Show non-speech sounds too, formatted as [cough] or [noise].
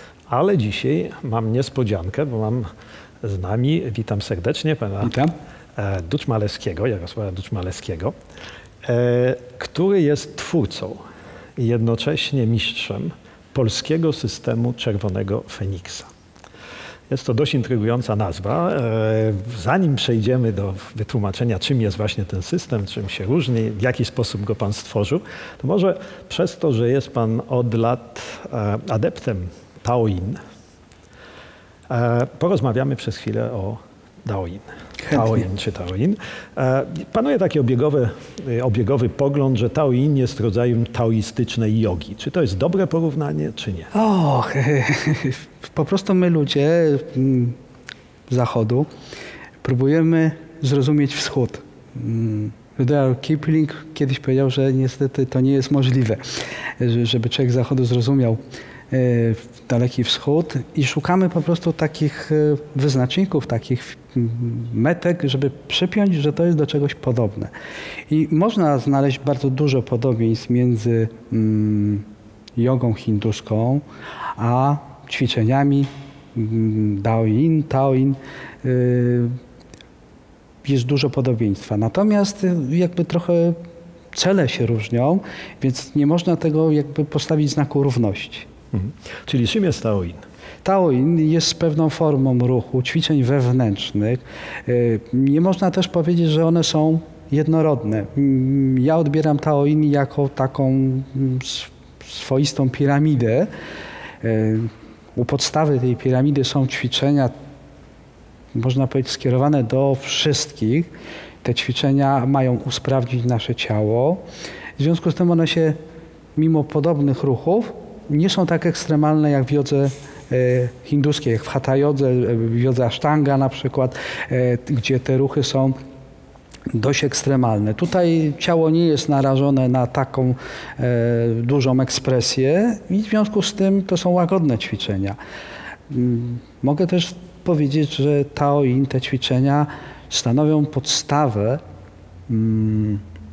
ale dzisiaj mam niespodziankę, bo mam z nami, witam serdecznie pana Witam. e, Duczmaleskiego, Jarosława Duczmaleskiego, e, który jest twórcą i jednocześnie mistrzem polskiego systemu Czerwonego Feniksa. Jest to dość intrygująca nazwa. E, Zanim przejdziemy do wytłumaczenia, czym jest właśnie ten system, czym się różni, w jaki sposób go Pan stworzył, to może przez to, że jest Pan od lat e, adeptem Taoin, e, porozmawiamy przez chwilę o Daoin. Taoin czy Taoin. E, Panuje taki obiegowy, e, obiegowy pogląd, że Taoin jest rodzajem taoistycznej jogi. Czy to jest dobre porównanie, czy nie? Och, [laughs] po prostu my ludzie mm, zachodu próbujemy zrozumieć wschód. Mm, Rudyard Kipling kiedyś powiedział, że niestety to nie jest możliwe, że- żeby człowiek zachodu zrozumiał e, daleki wschód i szukamy po prostu takich e, wyznaczników, takich mm, metek, żeby przypiąć, że to jest do czegoś podobne. I można znaleźć bardzo dużo podobieństw między mm, jogą hinduską, a ćwiczeniami mm, Daoin, Taoin y, jest dużo podobieństwa. Natomiast y, jakby trochę cele się różnią, więc nie można tego jakby postawić znaku równości. Mhm. Czyli czym jest Taoin? Taoin jest pewną formą ruchu, ćwiczeń wewnętrznych. Y, Nie można też powiedzieć, że one są jednorodne. Mm, Ja odbieram Taoin jako taką mm, swoistą piramidę. Y, U podstawy tej piramidy są ćwiczenia, można powiedzieć, skierowane do wszystkich. Te ćwiczenia mają usprawnić nasze ciało. W związku z tym one się, mimo podobnych ruchów, nie są tak ekstremalne jak w jodze e, hinduskiej, jak w hatha jodze, e, w jodze ashtanga na przykład, e, gdzie te ruchy są dość ekstremalne. Tutaj ciało nie jest narażone na taką dużą ekspresję i w związku z tym to są łagodne ćwiczenia. Mm, Mogę też powiedzieć, że Taoin, te ćwiczenia stanowią podstawę, mm,